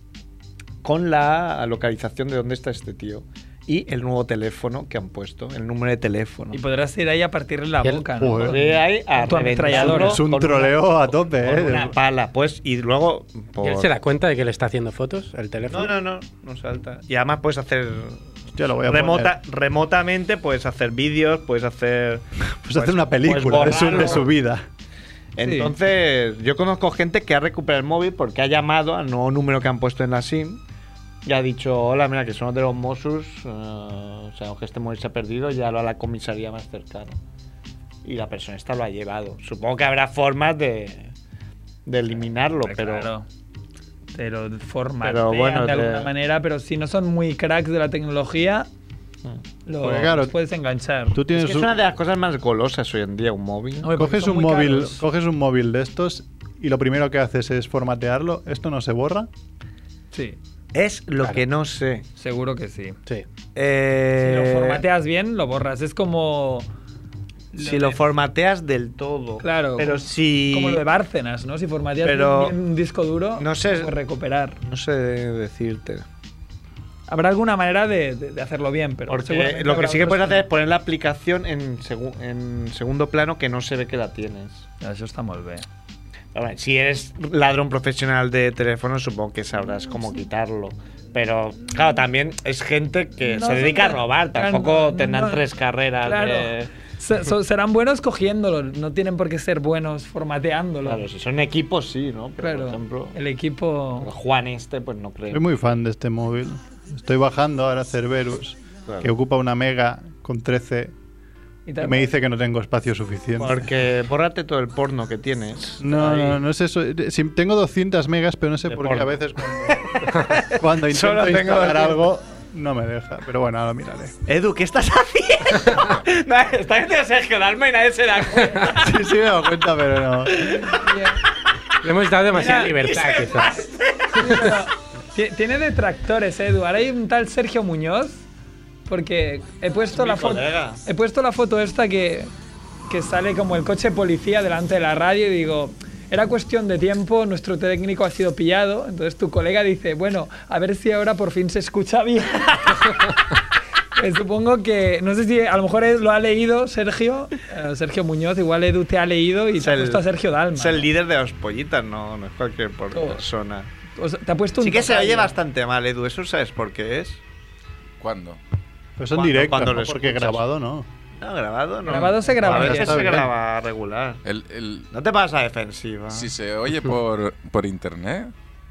con la localización de dónde está este tío y el nuevo teléfono que han puesto, el número de teléfono. Y podrás ir ahí a partirle la Y el- boca, ¿no? Joder. De ahí a Tu ametralladora. reventarlo Es un con una- troleo a tope, con ¿eh? Una pala, pues, y luego. ¿Y él por- se da cuenta de que le está haciendo fotos el teléfono? No, no, no, no salta. Y además puedes hacer. Yo lo voy a remota, remotamente puedes hacer vídeos, puedes hacer. Pues hacer una película de pues su, de borrarlo. su vida. Entonces, yo conozco gente que ha recuperado el móvil porque ha llamado al nuevo número que han puesto en la SIM y ha dicho: Hola, mira, que somos de los Mossos. eh, o sea, que este móvil se ha perdido, ya lo a la comisaría más cercana. Y la persona esta lo ha llevado. Supongo que habrá formas de, de eliminarlo, pero. Claro. Te lo formatean Pero bueno, de te- alguna manera, pero si no son muy cracks de la tecnología, lo Porque claro, los puedes enganchar. Tú Es, tienes que es un- una de las cosas más golosas hoy en día, un móvil. Hombre, porque coges son un muy móvil, caros. coges un móvil de estos y lo primero que haces es formatearlo. Esto no se borra. Sí, Es lo Claro. que no sé. seguro que sí. Sí. Si Eh, lo formateas bien, lo borras. Es como. si lo lo de- formateas del todo. Claro. Pero si. Como lo de Bárcenas, ¿no? Si formateas Pero- bien un disco duro, no sé- lo puedes recuperar. No sé decirte. Habrá alguna manera de, de- de hacerlo bien, pero Porque seguramente lo que habrá sí que otros puedes hacer es no. poner la aplicación en, segu- en segundo plano que no se ve que la tienes. Ya, Eso está muy bien. Hombre, si eres ladrón profesional de teléfono, supongo que sabrás cómo quitarlo. Pero, claro, también es gente que No se son dedica a tan- robar. tan- Tampoco tendrán no. tres carreras. Claro. de- Se- so- serán buenos cogiéndolo, no tienen por qué ser buenos formateándolo. Claro, si son equipos, sí, ¿no? Pero, Claro, por ejemplo, el el equipo. Juan este, pues no creo. Soy muy fan de este móvil. Estoy bajando ahora Cerberus, Claro. que ocupa una mega con 13 y y tal. me dice que no tengo espacio suficiente. Porque Eh, bórrate todo el porno que tienes. No, Ahí. no, no es eso. Si- tengo 200 megas, pero no sé De por qué a porno. veces cuando, cuando Solo intento tengo instalar 200. algo no me deja. Pero bueno, ahora miraré. Edu, ¿qué estás haciendo? no, está haciendo Sergio Dalma y nadie se da cuenta. Sí, sí me he dado cuenta, pero no. Le hemos dado demasiada libertad, quizás. Ti- Tiene detractores, Edu. Ahora hay un tal Sergio Muñoz. Porque he puesto Mi la foto. colega. He puesto la foto esta que, que sale como el coche policía delante de la radio y digo. Era cuestión de tiempo, nuestro técnico ha sido pillado, entonces tu colega dice, bueno, a ver si ahora por fin se escucha bien. Eh, Supongo que, no sé si a lo mejor lo ha leído Sergio, eh, Sergio Muñoz, igual Edu te ha leído y Es te ha el- puesto a Sergio Dalma. Es el líder de las pollitas, no, no es cualquier por- Todo. persona. O sea, te ha puesto un Sí que se oye tocayo. bastante mal, Edu. ¿Eso sabes por qué es? ¿Cuándo? Pues son Cuando- directos, cuando ¿no? lo porque escuchas. grabado no. No, grabado no. Grabado se graba A bien. veces se Está graba regular. El, el- Ah. No te pasa defensiva. si se oye por, por internet,